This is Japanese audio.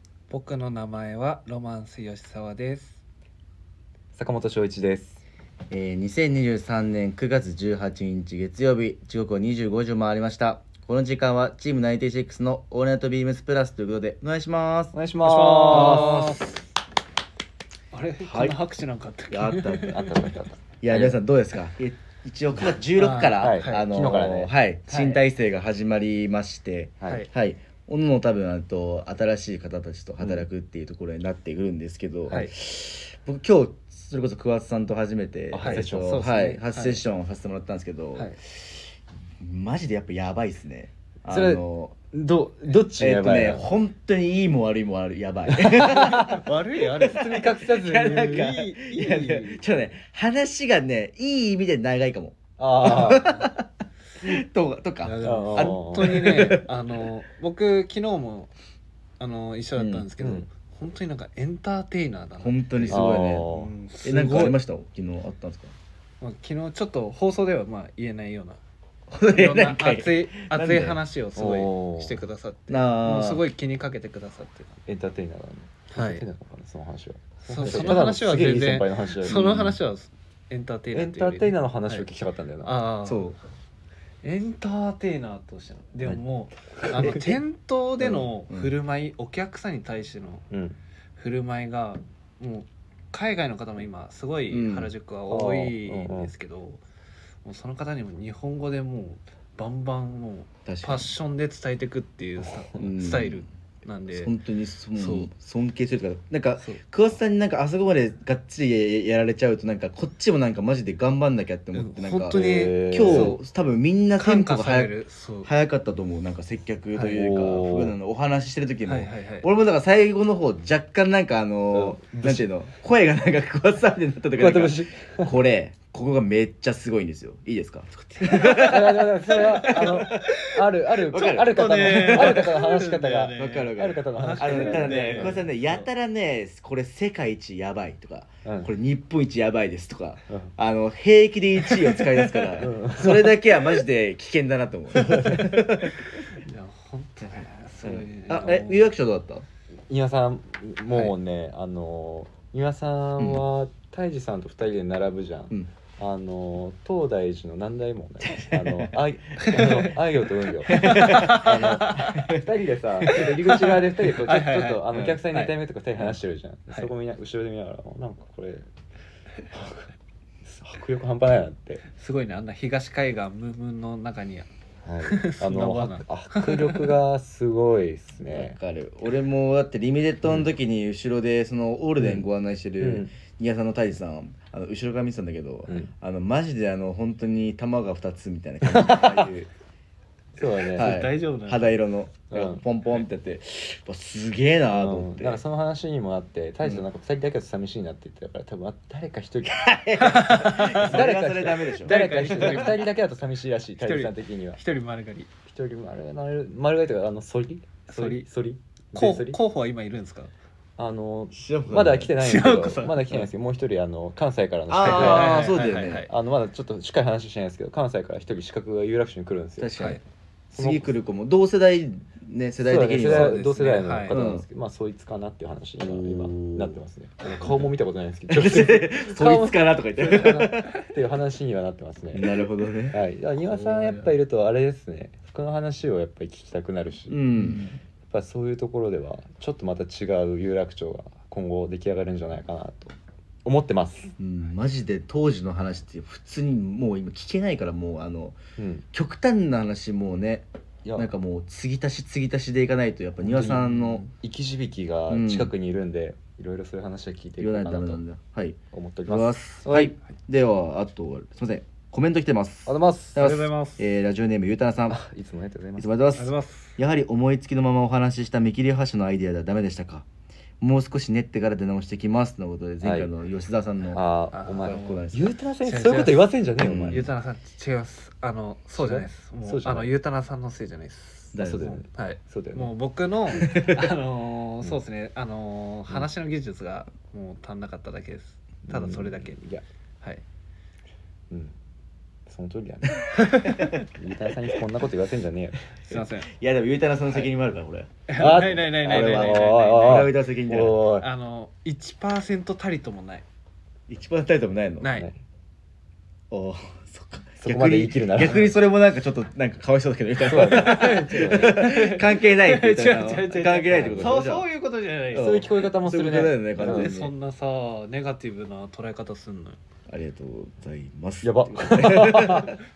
僕の名前はロマンス吉沢です。坂本翔一です。えー、2023年9月18日月曜日、時刻は25時を回りました。この時間はチーム96のオールナイトビームスプラスということで、お願いしますお。願いしあます。れ、こんな拍手なんかあった いっけ？やあったあったあったあったあった。いや、皆さんどうですかえ一応9月16から、はいあのー昨日からねはい、新体制が始まりまして、はい。はいはい、おのおの多分あと新しい方たちと働くっていうところになってくるんですけど、はい僕今日それこそ桑田さんと初めて、あ初セッションえっそとうですねは、はいい初セッションをさせてもらったんですけど、はい。マジでやっぱやばいですね。あそれのどどっちえっとねやばいの本当にいいも悪いも悪いやば い。悪いあれ。包み隠さずいやなんかいいいいやいやい。ちょっとね話がねいい意味で長いかも。あ ーとといやか。でもあー本当にね、あの僕昨日もあの一緒だったんですけど、うんうん本当になんかエンターテイナーだな。本当にすごいねあ。ーうんえすなんかごあい。りまました昨日あったんですか。 あ昨日ちょっと放送ではまあ言えないような。 いろんな熱いなん熱でい話をすごいしてくださって、なもうあすごい気にかけてくださって。エンターテイナーだね。はいエンターテイナーなのかなその話は。そそそのの話はすげえい全い先然輩の話だよねその話はエンターテイナエーンというタよりーテイナーの話を聞きたかったんだよな。ああそう。エンターテイナーとしてのでもも うあの店頭でのうん振る舞い、お客さんに対してのうん。振る舞いがもう海外の方も今すごういん原宿は多いんですけど、もうその方にも日本語でもうバンバンもう確フかァッにションで伝えてくっていうスタうんスタイルなんで、本当にそそのう尊敬するとかなんかそう桑田さんになんかあそこまでがっつりやられちゃうとなんかこっちもなんかマジで頑張んなきゃって思ってなんか本当にへー今日多分みんなテン感ポ化がさ早れるそう早かったと思うなんか接客というか、はい普段のお話ししてる時も、はいはいはい俺もだから最後の方若干なんかあのーうんなんていうの声がなんか桑田さんでなった時こうやなってんもかし。これここがめっちゃすごいんですよいいですか あだからそれはあのあるあるわかるある方のちょっとねある方の話し方があるんわだよねかるわかあるる方の話しあ方のがただねね桑田さんねやたらねこれ世界一やばいとかうんこれ日本一やばいですとかうんあの平気で1位を使い出すから、 うんそれだけはマジで危険だな と思ういや本当にすごいねあえ有楽町どうだっ丹羽さんもうね、あの丹羽さんは泰治さんと二人で並ぶじゃん、うんあの東大寺の何代もね あの愛あの愛よと運よあの二人でさちょっと入り口側で二人でこうちょはいはいちょはいっとあのうんお客さんに2対目とか二人話してるじゃん、いそこみんな後ろで見ながらなんかこれ迫力半端ないなって。すごいねあんな東海岸ムームンの中にはい、そあんなもんなんの迫力がすごいでたわす ね。かる俺もだってリミテッドの時に後ろでそのオールデンご案内してうるん、宮さんの太一さんあの後ろから見てたんだけど、うんあのマジであの本当に玉が2つみたいな 感じああいうそうだね。はい大丈夫なの肌色の、うんポンポンってやってわすげえなーと思っうて、ん、なんかその話にもあって大将なんか2人だけだと寂しいなって言ってたから多分あ誰か1人誰かそれダメでしょ誰か1人2人だけだと寂しいらしい大将さん的には一人丸刈り1人丸がる丸がいというかあのそりそりそり候そり候補は今いるんですかあの白子さんまだ来てないんです違う子けさんどまだ来てないんですけどもう1人あの関西からの資はい格はいがあはあいそうだよはいはねいあのまだちょっとしっかり話してないんですけど関西から1人資格が有楽町に来るんですよ確かはに、い次来る子も同世代ね世代的にそうだねは世代同世代の方そうなんでですすけど、まあそいつかなっていう話にお今ーなってますね顔も見たことないんですけ そどい直接つかなとか言ってかなっていう話にはなってますねなるほどねはい丹羽さんやっぱいるとあれですね服の話をやっぱり聞きたくなるし、うやっんぱそういうところではちょっとまた違う有楽町が今後出来上がるんじゃないかなと思ってます、うんマジで当時の話って普通にもう今聞けないからもうあのうん、極端な話もうねいやなんかもう継ぎ足し継ぎ足しでいかないとやっぱ庭さんの生き字引が近くにいるんで、いろいろそういう話は聞いてい言こわうなかいとダなメなとんだはい思っておりはまいすはいではあとすいませんコメント来てますありがとうございますありがとうございますえーラジオネームゆうたなさんいあいつもありがとうございますつもありがとうございまありすがとうございますやはり思いつきのままお話しした見切り発車のアイディアではダメでしたかもう少し練ってから出直してきますとのことで前回の吉田さんの、あああお前ごめんなさゆうたらさんにそういうこと言わせんじゃねえよおうん前ゆうたなさん違いますあのそうじゃないですもそううじゃあないのゆうたなさんのせいじゃないですだよねもうはいそうだよもねう僕のあのーそうですねあのー話の技術がもう足んなかっただけですただそれだけいやはいうんその通りだ ねリーダーさんにこんなこと言わせんじゃねすいませんいやでもゆうたらさんの責任もあるからこれえよないないないないないないないないこあれーはゆうたらの責任だからおいあの1%たりともない一番タイトルもないのないねおーそっかそこまで言い切るなら逆に逆にそれもなんかちょっとなんかかわいそうだけどゆうたそうら だねさん関係ないって言ったら違う違う違う違う関係ないってことそうでしょそういうことじゃないそういう聞こえ方もするねそういうことだよねなん完で全にそんなさネガティブな捉え方すんのよありがとうございます やば